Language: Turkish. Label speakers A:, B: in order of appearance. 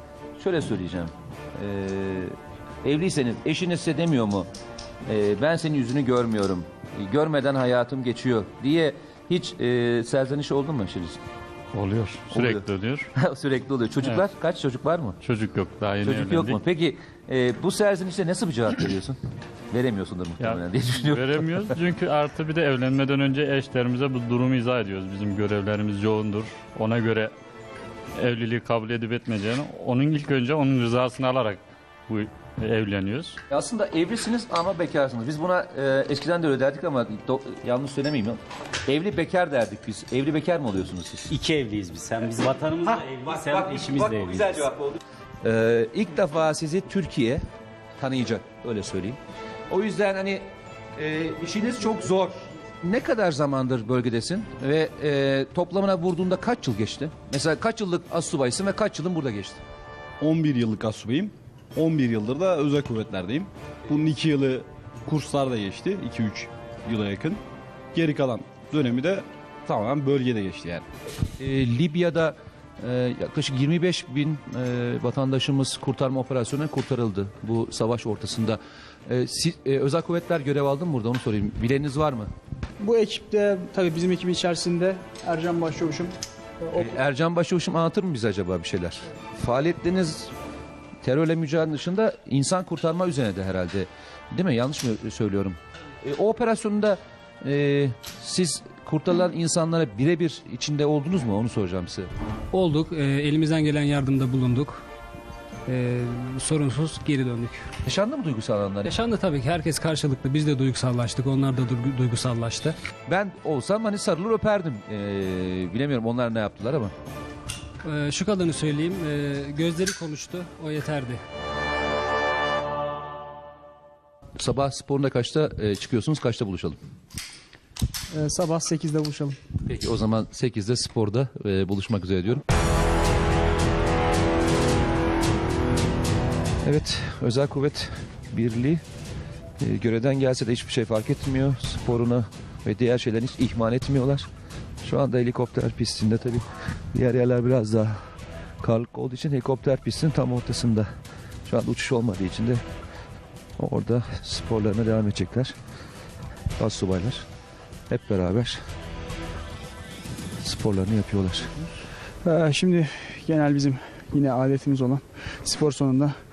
A: şöyle söyleyeceğim. Ee, evliyseniz eşiniz size demiyor mu? Ee, ben senin yüzünü görmüyorum. Ee, Görmeden hayatım geçiyor diye hiç e, serzeniş oldu mu eşiniz?
B: Oluyor. Sürekli oluyor.
A: Sürekli oluyor. Çocuklar kaç çocuk var mı?
B: Çocuk yok. Daha yeni
A: Çocuk yok mu? Peki e, bu serzenişe nasıl bir cevap veriyorsun? Veremiyorsundur muhtemelen
B: Ya,
A: diye düşünüyorum.
B: veremiyoruz çünkü artı bir de evlenmeden önce eşlerimize bu durumu izah ediyoruz. Bizim görevlerimiz yoğundur. Ona göre evliliği kabul edip etmeyeceğini onun ilk önce onun rızasını alarak bu e, evleniyoruz.
A: Aslında evlisiniz ama bekarsınız. Biz buna e, eskiden de öyle derdik ama do- yanlış söylemeyeyim. Evli bekar derdik biz. Evli bekar mı oluyorsunuz siz?
C: İki evliyiz biz. Sen biz vatanımızla evliyiz, sen eşimizle evliyiz.
A: Güzel cevap oldu. Ee, ilk defa sizi Türkiye tanıyacak öyle söyleyeyim. O yüzden hani e, işiniz çok zor. Ne kadar zamandır bölgedesin ve e, toplamına vurduğunda kaç yıl geçti? Mesela kaç yıllık astsubaysın ve kaç yılın burada geçti?
D: 11 yıllık asubayım. 11 yıldır da özel kuvvetlerdeyim. Bunun 2 yılı kurslarda geçti. 2-3 yıla yakın. Geri kalan dönemi de tamamen bölgede geçti yani.
A: E, Libya'da e, yaklaşık 25 bin e, vatandaşımız kurtarma operasyonuna kurtarıldı bu savaş ortasında. E, siz, e, özel kuvvetler görev aldı mı burada onu sorayım. Bileniniz var mı?
E: Bu ekipte tabii bizim ekibin içerisinde Ercan Başçavuş'um,
A: E, Ercan Başavuş'um anlatır mı bize acaba bir şeyler? Faaliyetleriniz terörle mücadele dışında insan kurtarma üzerine de herhalde. Değil mi? Yanlış mı söylüyorum? E, o operasyonda e, siz kurtarılan insanlara birebir içinde oldunuz mu? Onu soracağım size.
F: Olduk. Ee, elimizden gelen yardımda bulunduk. Ee, sorunsuz geri döndük.
A: Yaşandı mı duygusal anlar?
F: Yaşandı tabii ki. Herkes karşılıklı. Biz de duygusallaştık. Onlar da duygu- duygusallaştı.
A: Ben olsam hani sarılır öperdim. E, bilemiyorum onlar ne yaptılar ama.
F: Ee, şu kadarını söyleyeyim. Ee, gözleri konuştu. O yeterdi.
A: Sabah sporunda kaçta e, çıkıyorsunuz? Kaçta buluşalım?
E: Ee, sabah 8'de buluşalım.
A: Peki o zaman 8'de sporda e, buluşmak üzere diyorum. Evet, Özel Kuvvet Birliği e, görevden gelse de hiçbir şey fark etmiyor. Sporunu ve diğer şeylerini hiç ihmal etmiyorlar. Şu anda helikopter pistinde tabii diğer yerler biraz daha karlık olduğu için helikopter pistinin tam ortasında. Şu anda uçuş olmadığı için de orada sporlarına devam edecekler. Bas subaylar hep beraber sporlarını yapıyorlar.
E: Ee, şimdi genel bizim yine adetimiz olan spor sonunda